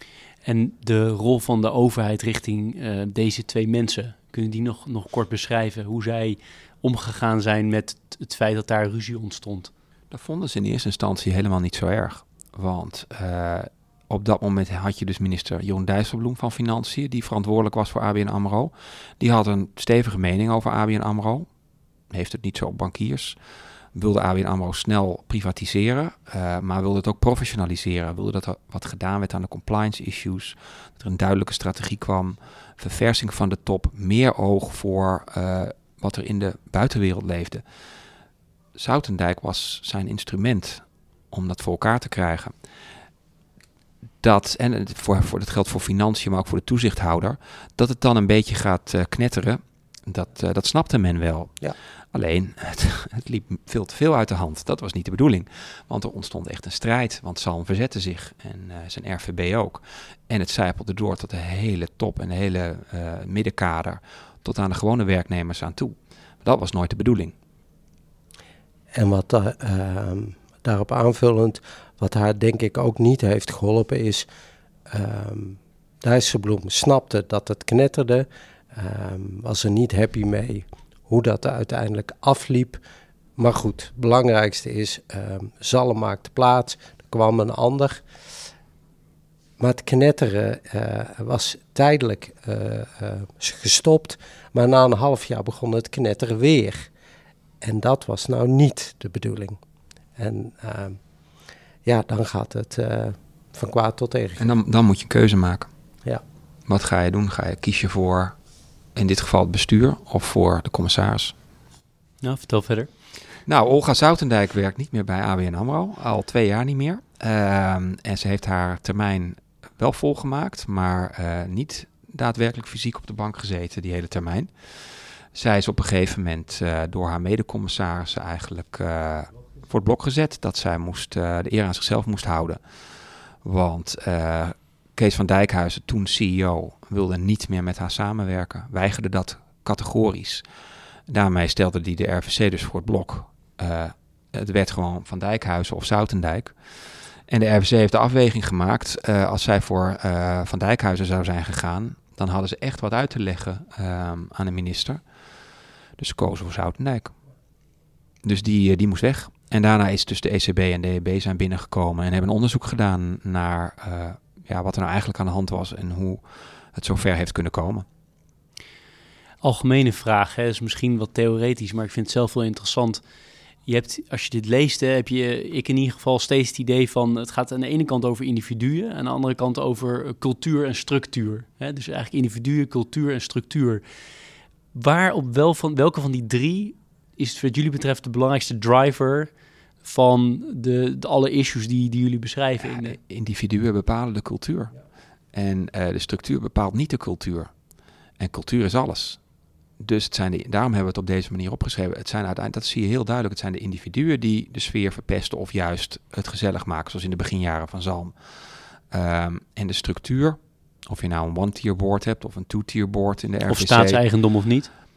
En de rol van de overheid richting uh, deze twee mensen, kunnen die nog, nog kort beschrijven? Hoe zij omgegaan zijn met het feit dat daar ruzie ontstond? Dat vonden ze in eerste instantie helemaal niet zo erg. Want uh, op dat moment had je dus minister Jeroen Dijsselbloem van Financiën, die verantwoordelijk was voor ABN AMRO. Die had een stevige mening over ABN AMRO. Heeft het niet zo op bankiers. Wilde ABN AMRO snel privatiseren, uh, maar wilde het ook professionaliseren. Wilde dat er wat gedaan werd aan de compliance issues. Dat er een duidelijke strategie kwam. Verversing van de top. Meer oog voor uh, wat er in de buitenwereld leefde. Zoutendijk was zijn instrument om dat voor elkaar te krijgen dat, en voor, voor, dat geldt voor financiën, maar ook voor de toezichthouder, dat het dan een beetje gaat uh, knetteren. Dat, uh, dat snapte men wel. Ja. Alleen, het, het, liep veel te veel uit de hand. Dat was niet de bedoeling. Want er ontstond echt een strijd. Want Salm verzette zich en uh, zijn RVB ook. En het zijpelde door tot de hele top en de hele middenkader. Tot aan de gewone werknemers aan toe. Dat was nooit de bedoeling. En wat ehm, daarop aanvullend, wat haar denk ik ook niet heeft geholpen is, um, Dijsselbloem snapte dat het knetterde, um, was er niet happy mee hoe dat uiteindelijk afliep. Maar goed, het belangrijkste is, um, Zalm maakte plaats, er kwam een ander. Maar het knetteren uh, was tijdelijk uh, uh, gestopt, maar na een half jaar begon het knetteren weer. En dat was nou niet de bedoeling. En ja, dan gaat het uh, van kwaad tot erg. En dan, dan moet je keuze maken. Ja. Wat ga je doen? Ga je kiezen voor, in dit geval het bestuur of voor de commissaris? Nou, vertel verder. Nou, Olga Zoutendijk werkt niet meer bij ABN AMRO, al twee jaar niet meer. Uh, en ze heeft haar termijn wel volgemaakt, maar uh, niet daadwerkelijk fysiek op de bank gezeten die hele termijn. Zij is op een gegeven moment uh, door haar medecommissarissen eigenlijk uh, voor het blok gezet dat zij moest, uh, de eer aan zichzelf moest houden. Want uh, Kees van Dijkhuizen, toen CEO, wilde niet meer met haar samenwerken, weigerde dat categorisch. Daarmee stelde hij de RVC dus voor het blok. Uh, het werd gewoon Van Dijkhuizen of Zoutendijk. En de RVC heeft de afweging gemaakt, als zij voor Van Dijkhuizen zou zijn gegaan, dan hadden ze echt wat uit te leggen aan de minister. Dus ze kozen voor Zoutendijk. Dus die, die moest weg. En daarna is dus de ECB en de EB zijn binnengekomen en hebben onderzoek gedaan naar uh, ja, wat er nou eigenlijk aan de hand was en hoe het zover heeft kunnen komen. Algemene vraag, is misschien wat theoretisch, maar ik vind het zelf wel interessant. Je hebt, als je dit leest, hè, heb je, ik in ieder geval steeds het idee van het gaat aan de ene kant over individuen, aan de andere kant over cultuur en structuur. Hè? Dus eigenlijk individuen, cultuur en structuur. Waar op wel van, welke van die drie is wat jullie betreft de belangrijkste driver van de, de alle issues die, die jullie beschrijven? Ja, in de... Individuen bepalen de cultuur. Ja. En uh, de structuur bepaalt niet de cultuur. En cultuur is alles. Dus het zijn de, daarom hebben we het op deze manier opgeschreven. Het zijn uiteindelijk, dat zie je heel duidelijk, het zijn de individuen die de sfeer verpesten of juist het gezellig maken, zoals in de beginjaren van Zalm. Um, en de structuur, of je nou een one-tier board hebt of een two-tier board in de RVC. Of staatseigendom of niet?